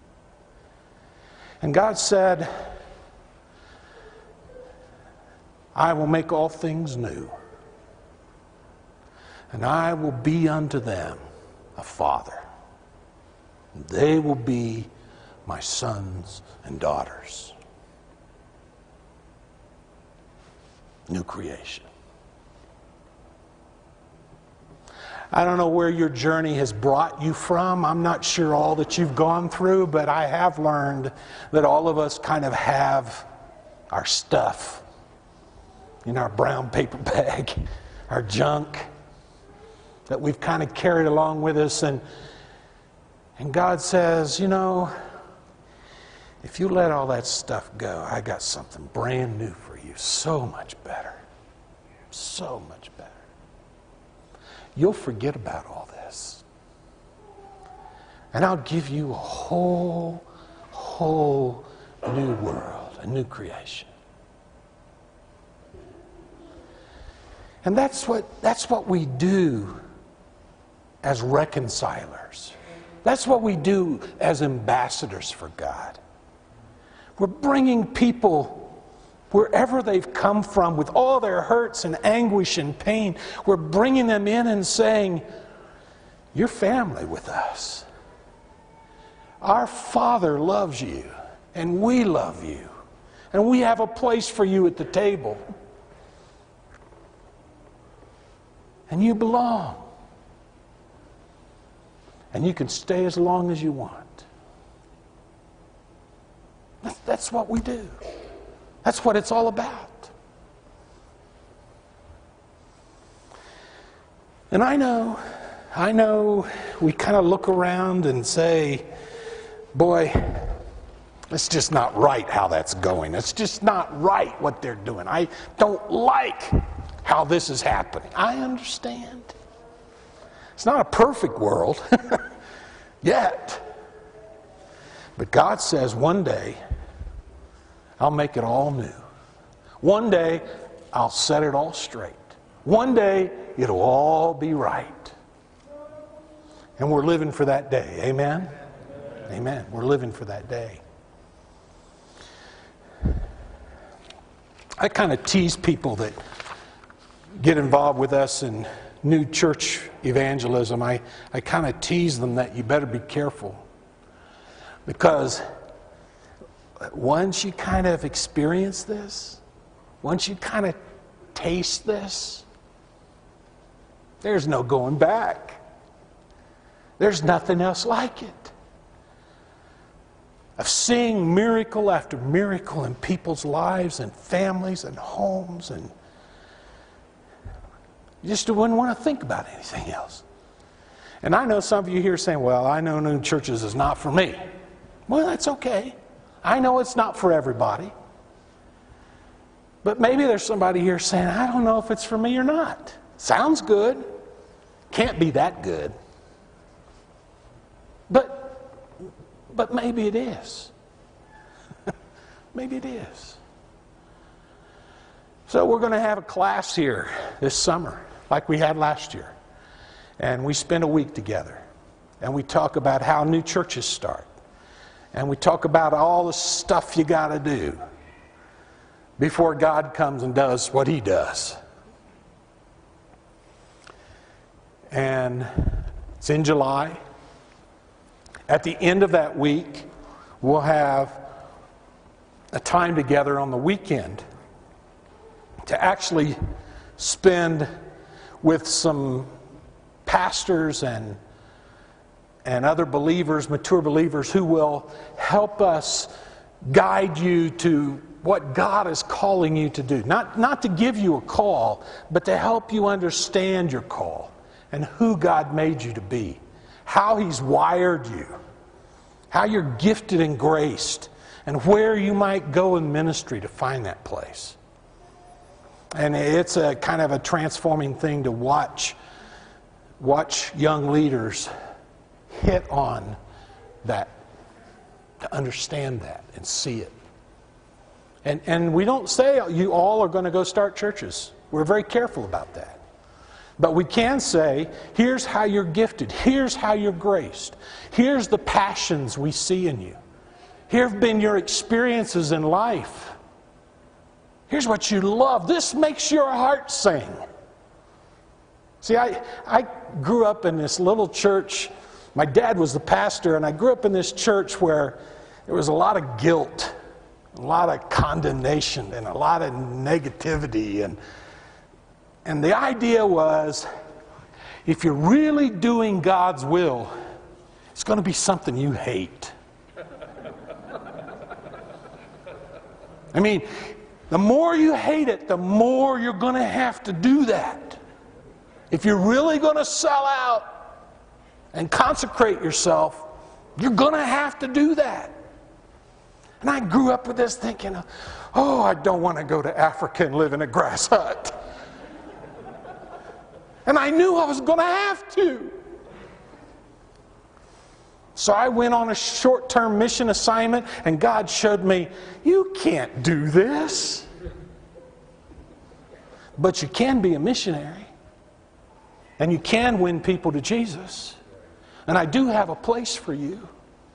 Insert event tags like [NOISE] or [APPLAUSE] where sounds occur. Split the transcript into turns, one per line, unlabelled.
And God said, I will make all things new, and I will be unto them a father. They will be my sons and daughters. New creation. I don't know where your journey has brought you from. I'm not sure all that you've gone through, but I have learned that all of us kind of have our stuff in our brown paper [LAUGHS] bag, our junk that we've kind of carried along with us. And, and God says, you know, if you let all that stuff go, I got something brand new for you, so much better. So much you'll forget about all this. And I'll give you a whole, whole new world, a new creation. And that's what, that's what we do as reconcilers. That's what we do as ambassadors for God. We're bringing people wherever they've come from with all their hurts and anguish and pain, we're bringing them in and saying, You're family with us. Our Father loves you, and we love you, and we have a place for you at the table. And you belong. And you can stay as long as you want. That's what we do. That's what it's all about. And I know, I know we kind of look around and say, boy, it's just not right how that's going. It's just not right what they're doing. I don't like how this is happening. I understand. It's not a perfect world [LAUGHS] yet. But God says one day I'll make it all new. One day, I'll set it all straight. One day, it'll all be right. And we're living for that day. Amen? Amen. We're living for that day. I kind of tease people that get involved with us in new church evangelism. I, I kind of tease them that you better be careful. Because once you kind of experience this, once you kind of taste this, there's no going back. There's nothing else like it. Of seeing miracle after miracle in people's lives and families and homes and You just wouldn't want to think about anything else. And I know some of you here saying, well, I know new churches is not for me. Well, that's okay. I know it's not for everybody. But maybe there's somebody here saying, I don't know if it's for me or not. Sounds good. Can't be that good. But, but maybe it is. [LAUGHS] maybe it is. So we're going to have a class here this summer, like we had last year. And we spend a week together. And we talk about how new churches start. And we talk about all the stuff you got to do before God comes and does what He does. And it's in July. At the end of that week, we'll have a time together on the weekend to actually spend with some pastors and, and other believers, mature believers, who will help us guide you to what God is calling you to do. Not, not to give you a call, but to help you understand your call and who God made you to be, how He's wired you, how you're gifted and graced, and where you might go in ministry to find that place. And it's a kind of a transforming thing to watch watch young leaders hit on that, to understand that and see it. And, and we don't say you all are going to go start churches. We're very careful about that. But we can say, here's how you're gifted. Here's how you're graced. Here's the passions we see in you. Here have been your experiences in life. Here's what you love. This makes your heart sing. See, I, I grew up in this little church. My dad was the pastor, and I grew up in this church where there was a lot of guilt, a lot of condemnation, and a lot of negativity. And, and the idea was if you're really doing God's will, it's going to be something you hate. I mean, the more you hate it, the more you're going to have to do that. If you're really going to sell out and consecrate yourself, you're going to have to do that. And I grew up with this thinking, oh, I don't want to go to Africa and live in a grass hut. And I knew I was going to have to. So I went on a short term mission assignment, and God showed me, you can't do this. But you can be a missionary. And you can win people to Jesus. And I do have a place for you.